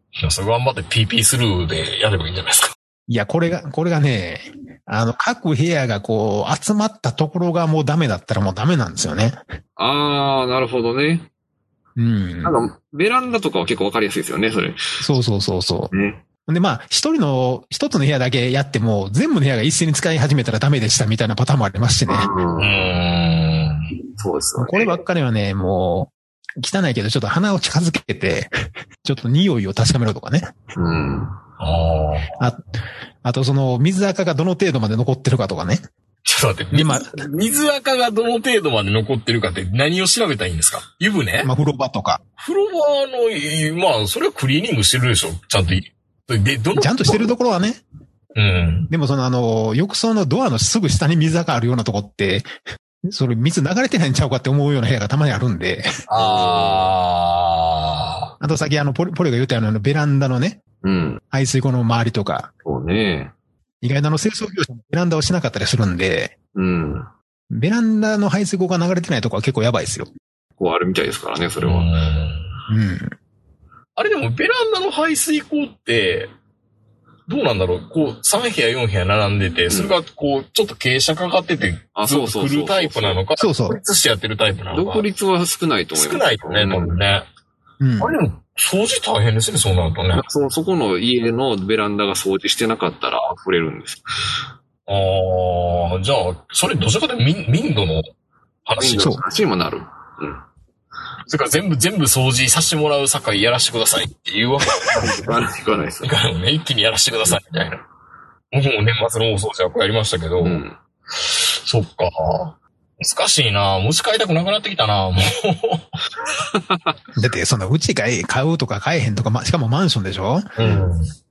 いやそれ頑張って PP スルーでやればいいんじゃないですか。いや、これが、これがね、あの、各部屋がこう、集まったところがもうダメだったらもうダメなんですよね。ああ、なるほどね。うんな。んか、ベランダとかは結構わかりやすいですよね、それ。そうそうそうそね。う。で、まあ、一人の、一つの部屋だけやっても、全部の部屋が一斉に使い始めたらダメでしたみたいなパターンもありますしね。ううん。ーん。そうですよね。こればっかりはね、もう、汚いけど、ちょっと鼻を近づけて、 ちょっと匂いを確かめろとかね。うん。ああ。ああと、その、水垢がどの程度まで残ってるかとかね。ちょっと待って。で、まあ、水垢がどの程度まで残ってるかって何を調べたらいいんですか湯船、まあ、風呂場とか。風呂場のい、まあ、それはクリーニングしてるでしょちゃんとい。で、どのちゃんとしてるところはね、うん。でもそのあの、浴槽のドアのすぐ下に水垢あるようなとこって、それ水流れてないんちゃうかって思うような部屋がたまにあるんで、ああと先あの、ポリポリが言ったようなあのベランダのね、うん。排水口の周りとか、そうね。意外なあの清掃業者もベランダをしなかったりするんで、うん。ベランダの排水口が流れてないとこは結構やばいですよ。こうあるみたいですからね、そー。れは。うん。あれでもベランダの排水口って、どうなんだろうこう、3部屋、4部屋並んでて、それがこう、ちょっと傾斜かかってて、あずっとそうそうそう来るタイプなのか、そうそう独立してやってるタイプなのか独。立は少ないと思います。少ないよね、多分ね。うんあ。れでも、掃除大変ですね、そうなるとね。うあんそそこの家のベランダが掃除してなかったら溢れるんです。あー、じゃあ、それどちらかというと民民度の話そう話にもなる。それから全部、全部掃除させてもらう境やらせてくださいっていうわけ話がないですにい。かないもんね。一気にやらせてくださいみたいな。僕も年末の大掃除はこうやりましたけど、うん。そっか。難しいな虫飼いたくなくなってきたなもう。だって、そんな、うちが買うとか買えへんとか、ま、しかもマンションでしょうん。